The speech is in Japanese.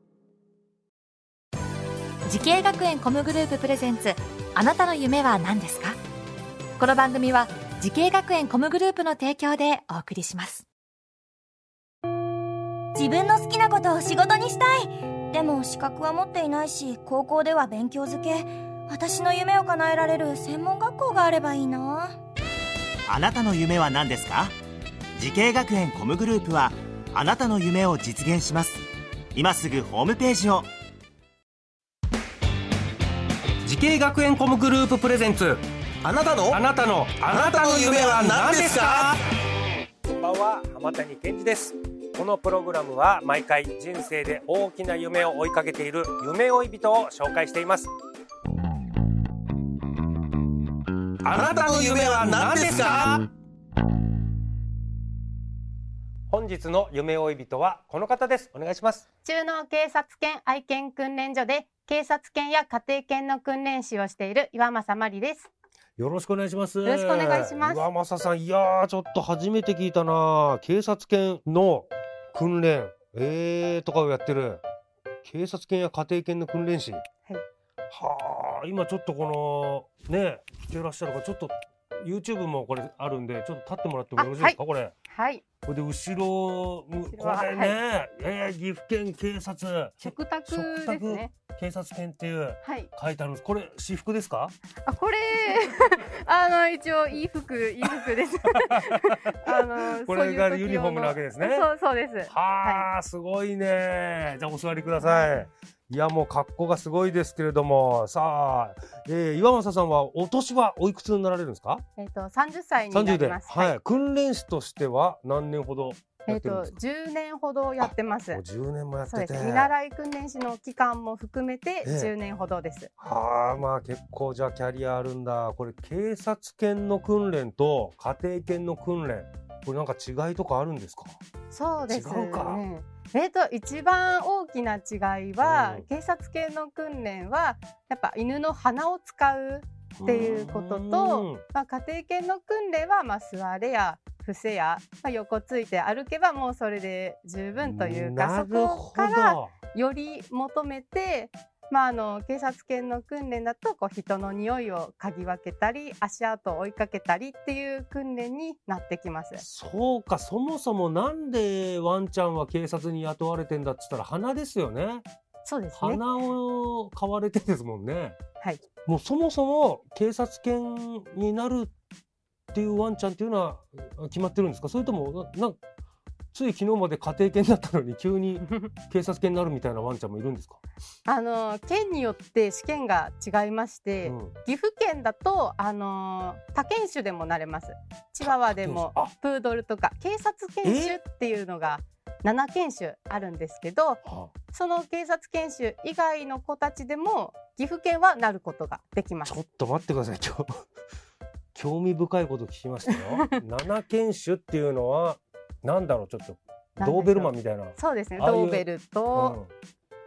時系学園コムグループプレゼンツあなたの夢は何ですかこの番組は時系学園コムグループの提供でお送りします自分の好きなことを仕事にしたいでも資格は持っていないし高校では勉強づけ私の夢を叶えられる専門学校があればいいなあなたの夢は何ですか時系学園コムグループはあなたの夢を実現します今すぐホームページを時系学園コムグループプレゼンツあなたのあなたのあなたの夢は何ですかこんばんは浜谷健二ですこのプログラムは毎回人生で大きな夢を追いかけている夢追い人を紹介していますあなたの夢は何ですか本日の夢追い人はこの方ですお願いします中脳警察犬愛犬訓練所で警察犬や家庭犬の訓練士をしている岩正真理です。よろしくお願いしますよろしくお願いします岩正さんいやーちょっと初めて聞いたな警察犬の訓練えーとかをやってる警察犬や家庭犬の訓練士はいあ今ちょっとこのね来てらっしゃるからちょっと YouTube もこれあるんでちょっと立ってもらってもよろしいですか、これはい、これで後ろむ後ろはこれね、えー岐阜県警察食卓食です卓ね。警察犬っていうはい、書いてあるんですこれ私服ですかあ、 これ、あの、一応いい服、いい服 です。あの、これがそういう時用のユニフォームなわけですねそう、そうです。はあ、すごいねじゃあお座りくださいいやもう格好がすごいですけれどもさあ、えー、岩政さんはお年はおいくつになられるんですかえっ、と、三十歳にな30りで、ます。はい、訓練士としては何年ほどえやっ、ってるんとです、か、十年ほどやってます。もう10年もやっそうてです。て見習い訓練士の期間も含めえて、え十年ほどです。はあまあ結構じゃあキャリアあるんだこれ警察犬の訓練と家庭犬の訓練これなんか違いとかあるんですかそうですね。違うかえっと一番大きな違いは、うん警察犬の訓練はやっぱ犬の鼻を使う、っていうこととまあ、家庭犬の訓練は、まあ、座れや伏せや、まあ、横ついて歩けばもうそれで十分というかそこからより求めて、まあ、あの警察犬の訓練だとこう人の匂いを嗅ぎ分けたり足跡を追いかけたりっていう訓練になってきます。そうかそもそもなんでワンちゃんは警察に雇われてんだっつったら鼻ですよねそうですね鼻を買われてですもんねはいもうそもそも警察犬になるっていうワンちゃんっていうのは決まってるんですかそれともななんつい昨日まで家庭犬だったのに急に警察犬になるみたいなワンちゃんもいるんですか、あの県によって試験が違いまして、うん岐阜県だとあの他犬種でもなれますチワワでも他犬プードルとか警察犬種っていうのが7犬種あるんですけどその警察犬種以外の子たちでも岐阜県はなることができますちょっと待ってください今日 興味深いこと聞きま したよ七犬種っていうのはなんだろうちょっとなんでしょうドーベルマンみたいな、そうですねああいうドーベルうん、とあ